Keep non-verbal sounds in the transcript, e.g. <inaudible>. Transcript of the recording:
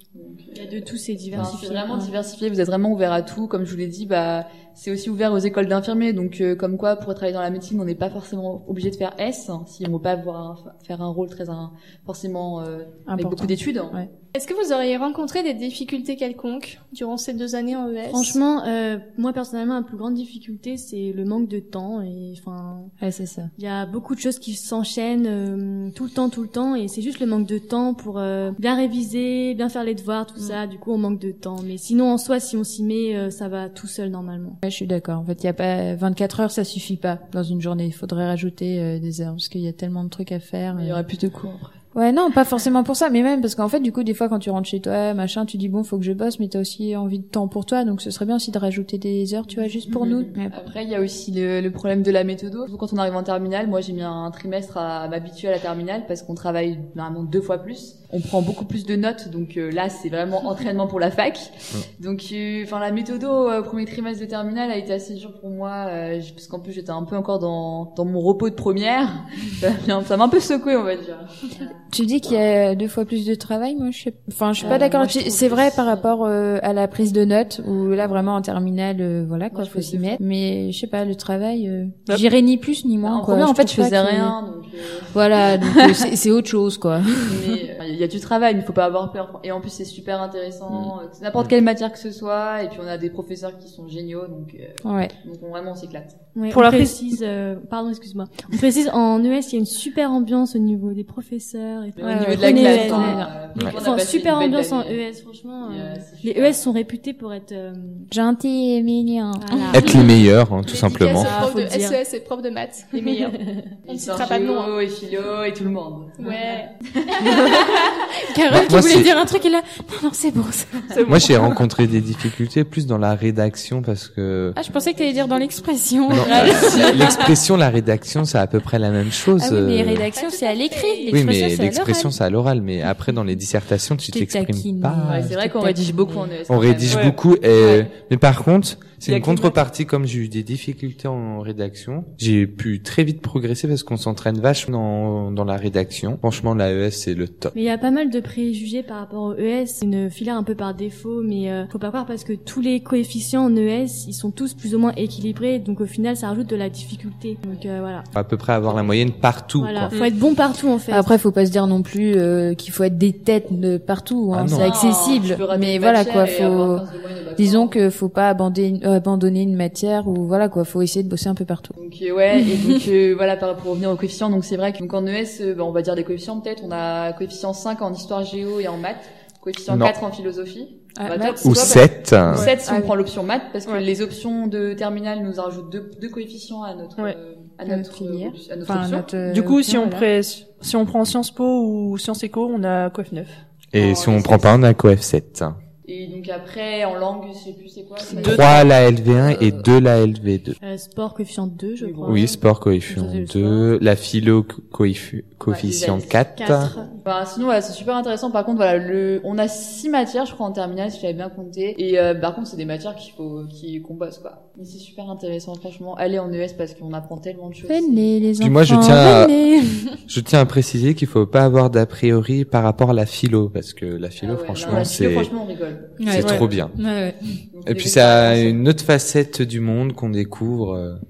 Donc, euh, Il y a de tout, c'est Enfin, c'est diversifié. vraiment diversifié, vous êtes vraiment ouvert à tout. Comme je vous l'ai dit, bah, c'est aussi ouvert aux écoles d'infirmiers. Donc, euh, comme quoi, pour travailler dans la médecine, on n'est pas forcément obligé de faire S, hein, si on veut pas avoir un- faire un rôle très un- forcément euh, avec Important. beaucoup d'études. Ouais. Est-ce que vous auriez rencontré des difficultés quelconques durant ces deux années en E ES Franchement, euh, moi personnellement, la plus grande difficulté, c'est le manque de temps. Et enfin, Ouais, c'est ça. il y a beaucoup de choses qui s'enchaînent euh, tout le temps, tout le temps. Et c'est juste le manque de temps pour euh, bien réviser, bien faire les devoirs, Mm. tout ça. Du coup, on manque de temps. Mais sinon, en soi, si on s'y met, euh, ça va tout seul normalement. Ouais, je suis d'accord. En fait, il y a pas 24 heures, ça suffit pas dans une journée. Il faudrait rajouter euh, des heures parce qu'il y a tellement de trucs à faire. Il y euh. aurait plus de cours. Ouais, non, pas forcément pour ça, mais même parce qu'en fait, du coup, des fois, quand tu rentres chez toi, machin, tu dis bon, faut que je bosse, mais t'as aussi envie de temps pour toi, donc ce serait bien aussi de rajouter des heures, tu vois, juste pour nous. Ouais. Après, il y a aussi le, le problème de la méthodo. Surtout Quand on arrive en terminale, moi j'ai mis un trimestre à m'habituer à la terminale parce qu'on travaille normalement deux fois plus. On prend beaucoup plus de notes, donc euh, là <laughs> c'est vraiment entraînement pour la fac. Donc, euh, enfin la méthodo euh, au premier trimestre de terminale a été assez dur pour moi euh, j- parce qu'en plus j'étais un peu encore dans, dans mon repos de première. <laughs> Ça m'a- ça m'a un peu secoué on va dire. Tu dis qu'il y a deux fois plus de travail, moi, je sais, enfin, je suis pas Euh, d'accord. moi, je Tu- trouve C'est que vrai c'est- par rapport euh, à la prise de notes où là, vraiment en terminale, euh, voilà, Moi, quoi, je faut fais s'y deux fois. mettre. Mais je sais pas, le travail, euh, Yep. j'irai ni plus ni moins. en quoi. première en fait je trouve pas faisais qu'il y ait- rien. Donc, euh, Voilà, donc, euh, c'est c'est autre chose, quoi. mais euh, il y a du travail, mais il faut pas avoir peur. Et en plus, c'est super intéressant. euh, N'importe quelle matière que ce soit, et puis on a des professeurs qui sont géniaux, donc, euh, Ouais. donc on, vraiment on s'éclate. Ouais, Pour on la pré- précise, euh, pardon, excuse-moi. On précise en ES, il y a une super ambiance au niveau des professeurs. Et tout. Même au niveau de On la est- classe, ouais. hein, euh, Les- on a enfin, passé super une belle ambiance en E année. ES, franchement. Et, euh, euh, c'est les super. ES sont réputés pour être. euh, Gentil et mignon. voilà. Être les meilleurs, hein, tout Dédicace simplement. aux profs Ah, faut de le dire. SES et profs de maths, les <laughs> meilleurs. On ne Histoire citera pas de nom. hein. géo et philo et tout le monde. Ouais. Bah, <laughs> Carole, tu moi, voulais c'est- dire un truc et là, non, non, c'est bon. ça. Moi, j'ai rencontré des difficultés plus dans la rédaction parce que Ah, je pensais que t'allais dire dans l'expression. Non, euh, l'expression, la rédaction, c'est à peu près la même chose. Ah oui, mais euh. rédaction, c'est à l'écrit. Oui, L'expression, mais c'est à l'expression, l'oral. c'est à l'oral. Mais après, dans les dissertations, tu Je t'ai t'exprimes taquiné. pas. Ouais, c'est vrai je qu'on te rédige taquine. beaucoup en ES. quand Ah, On même. rédige Ouais. beaucoup, et, Ouais. mais par contre, Il y c'est a une que le maths. contrepartie. Comme j'ai eu des difficultés en rédaction, j'ai pu très vite progresser parce qu'on s'entraîne vachement dans, dans la rédaction. Franchement, la ES, c'est le top. Mais il y a pas mal de préjugés par rapport au ES. C'est une filière un peu par défaut, mais euh, faut pas croire parce que tous les coefficients en ES, ils sont tous plus ou moins équilibrés. Donc au final, ça rajoute de la difficulté. Donc euh, voilà. Faut à peu près avoir la moyenne partout. Voilà. quoi. Faut être bon partout en fait. Après, faut pas se dire non plus euh, qu'il faut être des têtes de partout. hein, Ah non. c'est accessible. mais voilà quoi, faut. Disons que faut pas abandonner, euh, abandonner une matière ou voilà quoi, faut essayer de bosser un peu partout. Donc euh, ouais, et <laughs> donc euh, voilà par- pour revenir aux coefficients, donc c'est vrai que donc en ES, euh, bah, on va dire des coefficients peut-être, on a coefficient 5 en histoire géo et en maths, coefficient Non. 4 en philosophie. Bah, toi, Ou toi, 7. Ou 7 si Ah on oui. prend l'option maths, parce que Ouais. les options de terminale nous rajoutent deux, deux coefficients à notre, Ouais. euh, à À notre, notre filière. euh, à notre Enfin, option. notre, euh, Du coup, si on, voilà. pré- si on prend Sciences Po ou Sciences Éco, on a coif 9. Et Oh, si on les prend sept. pas, on a quoi F7 Et donc après, en langue, je sais plus c'est quoi. c'est- Deux. 3 la LV1 et 2 la LV2. Euh, sport coefficient 2, je Oui, crois. Oui, sport coefficient Ça, c'est le sport. 2, la philo co- coeffi- coefficient les indices. 4. 4. Bah, sinon, voilà, c'est super intéressant. Par contre, voilà, le, on a six matières, je crois, en terminale, si j'avais bien compté. Et euh, par contre, c'est des matières qu'il faut, qui qu'on bosse, quoi. Mais c'est super intéressant, franchement. Allez en ES parce qu'on apprend tellement de choses. Venez les enfants. Puis moi, je tiens à- venez. Je tiens à préciser qu'il faut pas avoir d'a priori par rapport à la philo parce que la Ah philo ouais, franchement non, la philo, c'est franchement, on rigole. c'est Ouais. trop bien. Ouais, <laughs> ouais. Donc, Et les puis ça a expériences, une autre facette du monde qu'on découvre. euh.